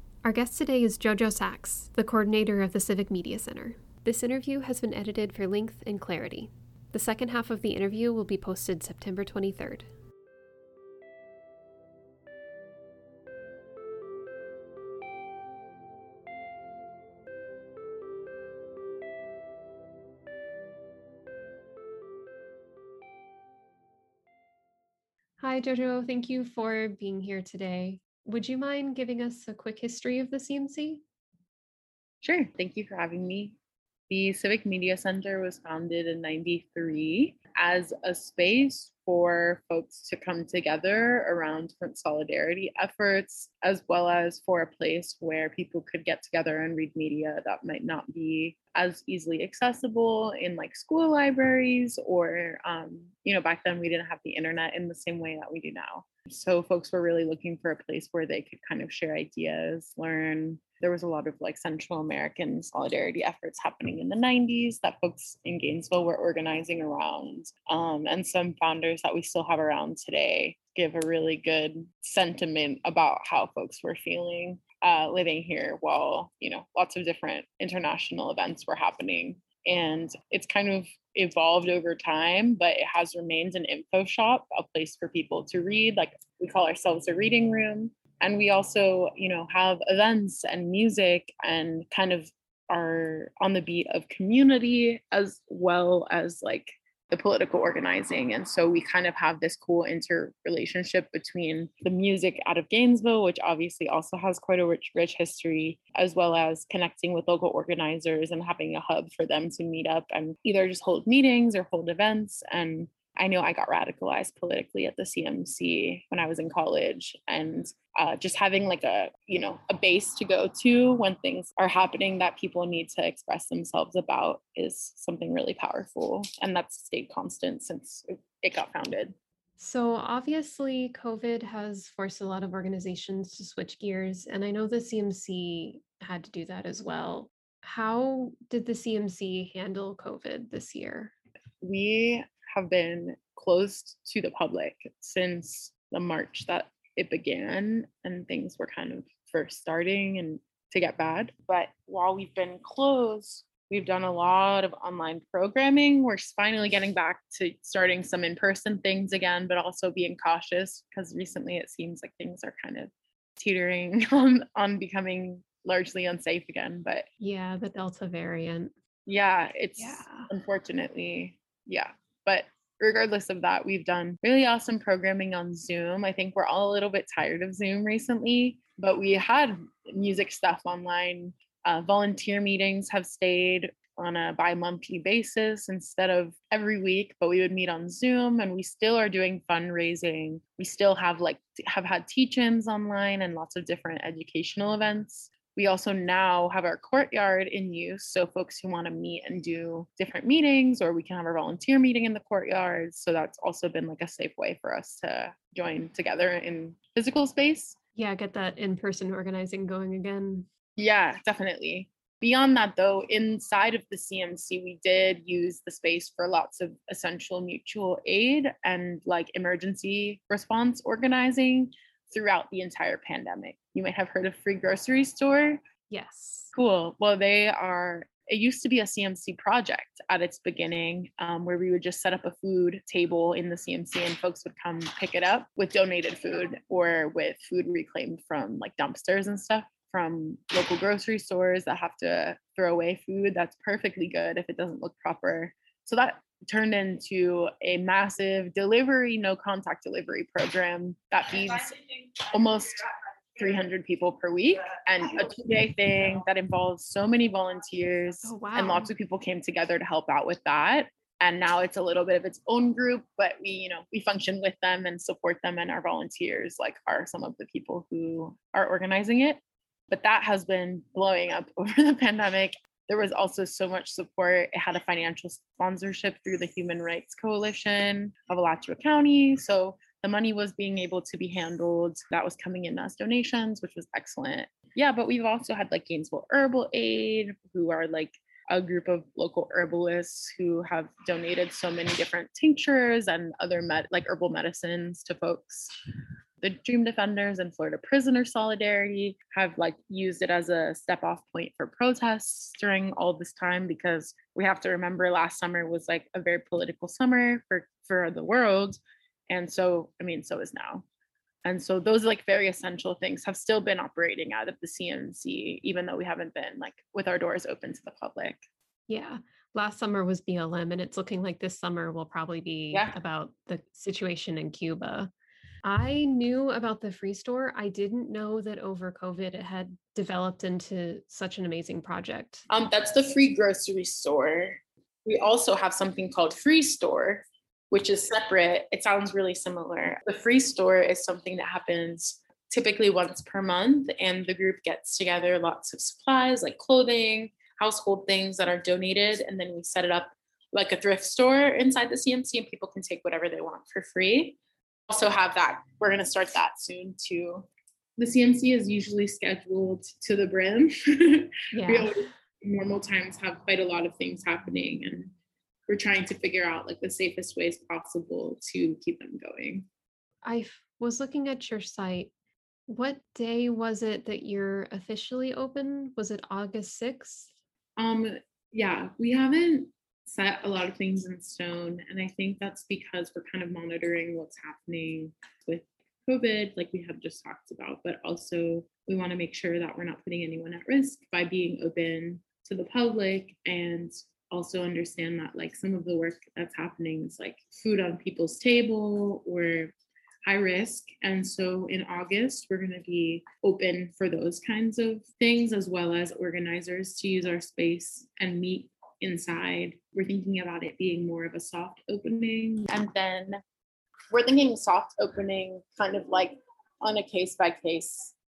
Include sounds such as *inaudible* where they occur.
Our guest today is Jojo Sachs, the coordinator of the Civic Media Center. This interview has been edited for length and clarity. The second half of the interview will be posted September 23rd. Hi, Jojo. Thank you for being here today. Would you mind giving us a quick history of the CMC? Sure. Thank you for having me. The Civic Media Center was founded in 93 as a space for folks to come together around different solidarity efforts, as well as for a place where people could get together and read media that might not be as easily accessible in like school libraries or, um, you know, back then we didn't have the internet in the same way that we do now. So folks were really looking for a place where they could kind of share ideas, learn, there was a lot of like Central American solidarity efforts happening in the 90s that folks in Gainesville were organizing around. Um, and some founders that we still have around today give a really good sentiment about how folks were feeling uh, living here while, you know, lots of different international events were happening. And it's kind of evolved over time, but it has remained an info shop, a place for people to read. Like we call ourselves a reading room and we also you know have events and music and kind of are on the beat of community as well as like the political organizing. And so we kind of have this cool interrelationship between the music out of Gainesville, which obviously also has quite a rich, rich history, as well as connecting with local organizers and having a hub for them to meet up and either just hold meetings or hold events. And I know I got radicalized politically at the CMC when I was in college, and uh, just having like a you know a base to go to when things are happening that people need to express themselves about is something really powerful, and that's stayed constant since it got founded. So obviously, COVID has forced a lot of organizations to switch gears, and I know the CMC had to do that as well. How did the CMC handle COVID this year? We have been closed to the public since the March that it began and things were kind of first starting and to get bad. But while we've been closed, we've done a lot of online programming. We're finally getting back to starting some in person things again, but also being cautious because recently it seems like things are kind of teetering *laughs* on, on becoming largely unsafe again. But yeah, the Delta variant. Yeah, it's yeah. unfortunately, yeah, but regardless of that, we've done really awesome programming on Zoom. I think we're all a little bit tired of Zoom recently, but we had music stuff online. Uh, volunteer meetings have stayed on a bi-monthly basis instead of every week but we would meet on zoom and we still are doing fundraising we still have like have had teach-ins online and lots of different educational events we also now have our courtyard in use. So folks who want to meet and do different meetings, or we can have our volunteer meeting in the courtyard. So that's also been like a safe way for us to join together in physical space. Yeah, get that in person organizing going again. Yeah, definitely. Beyond that, though, inside of the CMC, we did use the space for lots of essential mutual aid and like emergency response organizing throughout the entire pandemic. You might have heard of Free Grocery Store. Yes. Cool. Well, they are, it used to be a CMC project at its beginning um, where we would just set up a food table in the CMC and folks would come pick it up with donated food or with food reclaimed from like dumpsters and stuff from local grocery stores that have to throw away food that's perfectly good if it doesn't look proper. So that turned into a massive delivery, no contact delivery program that feeds almost 300 people per week and a two day thing that involves so many volunteers. Oh, wow. And lots of people came together to help out with that. And now it's a little bit of its own group, but we, you know, we function with them and support them. And our volunteers, like, are some of the people who are organizing it. But that has been blowing up *laughs* over the pandemic there was also so much support. It had a financial sponsorship through the Human Rights Coalition of Alachua County. So the money was being able to be handled. That was coming in as donations, which was excellent. Yeah, but we've also had like Gainesville Herbal Aid, who are like a group of local herbalists who have donated so many different tinctures and other med- like herbal medicines to folks the dream defenders and florida prisoner solidarity have like used it as a step off point for protests during all this time because we have to remember last summer was like a very political summer for for the world and so i mean so is now. And so those like very essential things have still been operating out of the cmc even though we haven't been like with our doors open to the public. Yeah. Last summer was blm and it's looking like this summer will probably be yeah. about the situation in cuba I knew about the free store. I didn't know that over COVID it had developed into such an amazing project. Um, that's the free grocery store. We also have something called Free Store, which is separate. It sounds really similar. The Free Store is something that happens typically once per month, and the group gets together lots of supplies like clothing, household things that are donated, and then we set it up like a thrift store inside the CMC, and people can take whatever they want for free also have that. We're going to start that soon too. The CMC is usually scheduled to the brim. *laughs* Yeah. we always, normal times have quite a lot of things happening and we're trying to figure out like the safest ways possible to keep them going. I was looking at your site. What day was it that you're officially open? Was it August 6th? Um yeah, we haven't set a lot of things in stone. And I think that's because we're kind of monitoring what's happening with COVID, like we have just talked about, but also we want to make sure that we're not putting anyone at risk by being open to the public and also understand that like some of the work that's happening is like food on people's table or high risk. And so in August, we're going to be open for those kinds of things, as well as organizers to use our space and meet inside. We're thinking about it being more of a soft opening. And then we're thinking soft opening kind of like on a case by case